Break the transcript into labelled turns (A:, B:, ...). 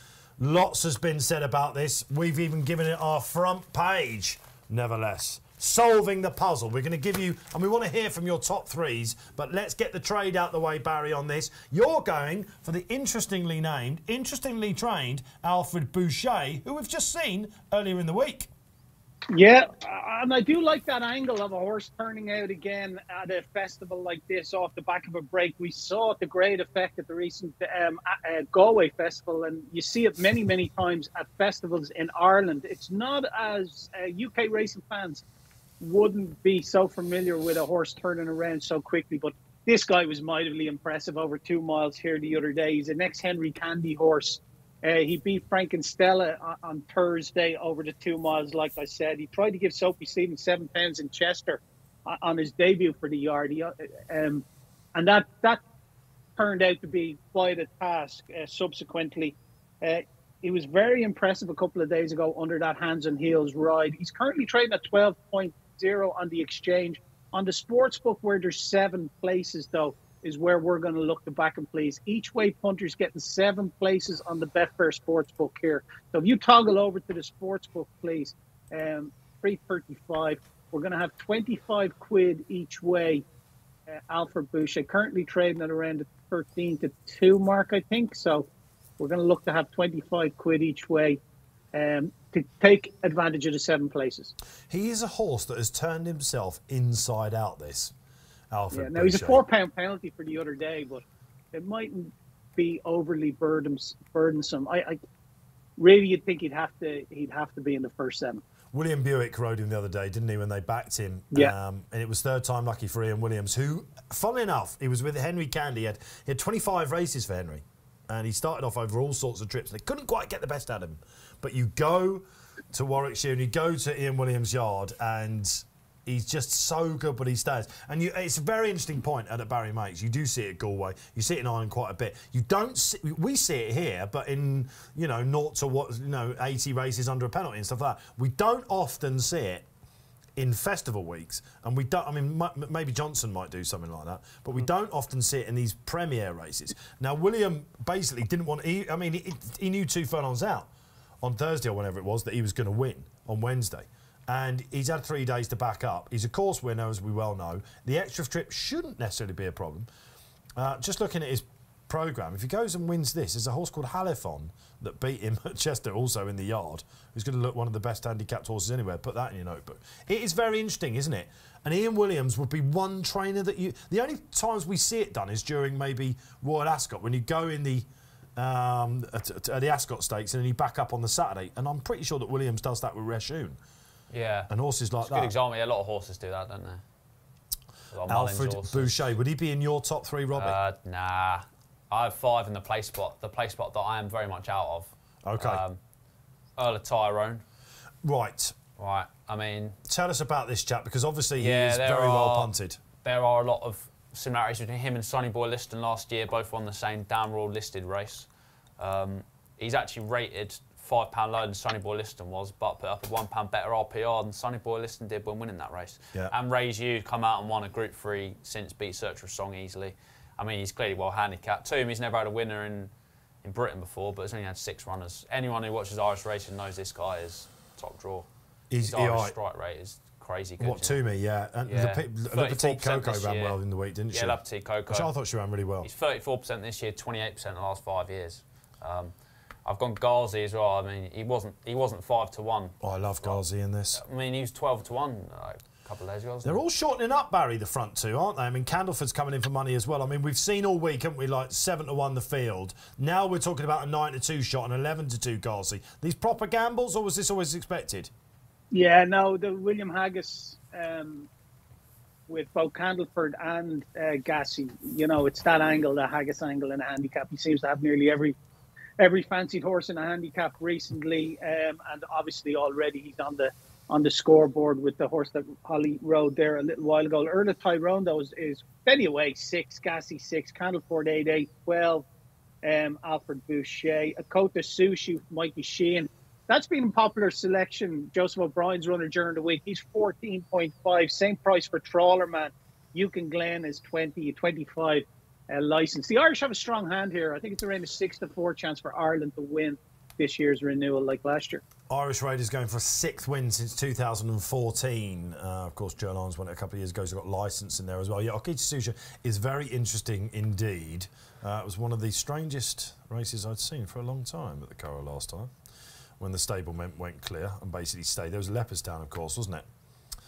A: Lots has been said about this. We've even given it our front page. Nevertheless, solving the puzzle. We're going to give you, and we want to hear from your top threes, but let's get the trade out the way, Barry, on this. You're going for the interestingly named, interestingly trained Alfred Boucher, who we've just seen earlier in the week.
B: Yeah, and I do like that angle of a horse turning out again at a festival like this off the back of a break. We saw the great effect at the recent um, uh, Galway festival, and you see it many, many times at festivals in Ireland. It's not as uh, UK racing fans wouldn't be so familiar with a horse turning around so quickly, but this guy was mightily impressive over two miles here the other day. He's an ex Henry Candy horse. Uh, he beat Frank and Stella on, on, Thursday over the two miles, like I said. He tried to give Soapy Stevens seven pounds in Chester on, on his debut for the yard. He, um, and that, that turned out to be quite a task uh, subsequently. Uh, he was very impressive a couple of days ago under that hands and heels ride. He's currently trading at 12.0 on the exchange. On the sports book, where there's seven places, though, is where we're going to look to back and place. Each way punter's getting seven places on the Betfair Sportsbook here. So if you toggle over to the Sportsbook, please, um, 335, we're going to have 25 quid each way. Uh, Alfred Boucher currently trading at around the 13 to 2 mark, I think. So we're going to look to have 25 quid each way um, to take advantage of the seven places.
A: He is a horse that has turned himself inside out this. Alfred
B: yeah, now he's a four pound penalty for the other day, but it mightn't be overly burdensome. I, I really you'd think he'd have to he'd have to be in the first seven.
A: William Buick rode him the other day, didn't he, when they backed him?
B: Yeah.
A: Um, and it was third time lucky for Ian Williams, who, funnily enough, he was with Henry Candy. He had, he had 25 races for Henry. And he started off over all sorts of trips. and They couldn't quite get the best out of him. But you go to Warwickshire and you go to Ian Williams' yard and He's just so good, but he stays. And you, it's a very interesting point at Barry makes. You do see it at Galway. You see it in Ireland quite a bit. You don't. See, we see it here, but in you know, naught to what you know, 80 races under a penalty and stuff like that. We don't often see it in festival weeks, and we don't. I mean, maybe Johnston might do something like that, but we mm. don't often see it in these premier races. Now, William basically didn't want. He, I mean, he, he knew two furlongs out on Thursday or whenever it was that he was going to win on Wednesday and he's had three days to back up. He's a course winner, as we well know. The extra trip shouldn't necessarily be a problem. Uh, just looking at his programme, if he goes and wins this, there's a horse called Halifon that beat him at Chester, also in the yard, who's going to look one of the best handicapped horses anywhere. Put that in your notebook. It is very interesting, isn't it? And Ian Williams would be one trainer that you. The only times we see it done is during maybe Royal Ascot, when you go in the um, at, at the Ascot Stakes and then you back up on the Saturday. And I'm pretty sure that Williams does that with Reshun.
C: Yeah.
A: And horses like
C: It's
A: that.
C: good example. Yeah, a lot of horses do that, don't they? A lot of Mullins
A: Alfred. Boucher, would he be in your top three, Robbie?
C: Uh, nah. I have five in the play spot. The play spot that I am very much out of.
A: okay.
C: Um, Earl of Tyrone.
A: right.
C: Right. I mean,
A: Tell us about this chap because obviously he
C: Yeah,
A: is
C: there
A: very well
C: are-
A: punted.
C: there are a lot of similarities between him and Sonny Boy Liston last year, both won the same damn Royal listed race. Um, he's actually rated five pound lower than Sonny Boy Liston was, but put up a one pound better RPR than Sonny Boy Liston did when winning that race.
A: Yeah.
C: And Ray's you come out and won a Group Three since beat Search for Song easily. I mean, he's clearly well handicapped. Two, he's never had a winner in, in Britain before, but he's only had six runners. Anyone who watches Irish racing knows this guy is top draw.
A: He's
C: His Irish
A: right.
C: strike rate is crazy good.
A: What to me, yeah. And
C: Yeah.
A: the, the petite Coco ran
C: year.
A: well in the week, didn't
C: Yeah,
A: she?
C: La Petite Coco.
A: Which I thought she ran really well.
C: He's 34% this year, 28% the last five years. Um, I've gone Ghazi as well. I mean, he wasn't he wasn't five to one.
A: Oh, I love Ghazi in this.
C: I mean, he was 12 to one like, a couple of days ago.
A: They're
C: he?
A: all shortening up, Barry, the front two, aren't they? I mean, Candleford's coming in for money as well. I mean, we've seen all week, haven't we, like 7 to 1 the field. Now we're talking about a 9 to 2 shot and 11 to 2 Ghazi. These proper gambles, or was this always expected?
B: Yeah, no, the William Haggas um, with both Candleford and uh, Ghazi, you know, it's that angle, the Haggas angle in a handicap. He seems to have nearly every every fancied horse in a handicap recently, um, and obviously already he's on the on the scoreboard with the horse that Holly rode there a little while ago. Erla Tyrone, though, is, is steady away six, Ghazi six, Candleford eight, eight, 12, um, Alfred Boucher, Okita Soushi, Mikey Sheehy. That's been a popular selection. Joseph O'Brien's runner during the week. He's 14.5, same price for Trawlerman. Yukon Glen is 20, 25 uh, license. The Irish have a strong hand here. I think it's around a six to four chance for Ireland to win this year's renewal like last year.
A: Irish Raiders going for a sixth win since 2014. Uh, of course, Ger Lyons won it a couple of years ago. He's got license in there as well. Yeah, Okita Soushi is very interesting indeed. Uh, it was one of the strangest races I'd seen for a long time at the Curragh last time when the stablemate went clear and basically stayed. There was Leopardstown, of course, wasn't it?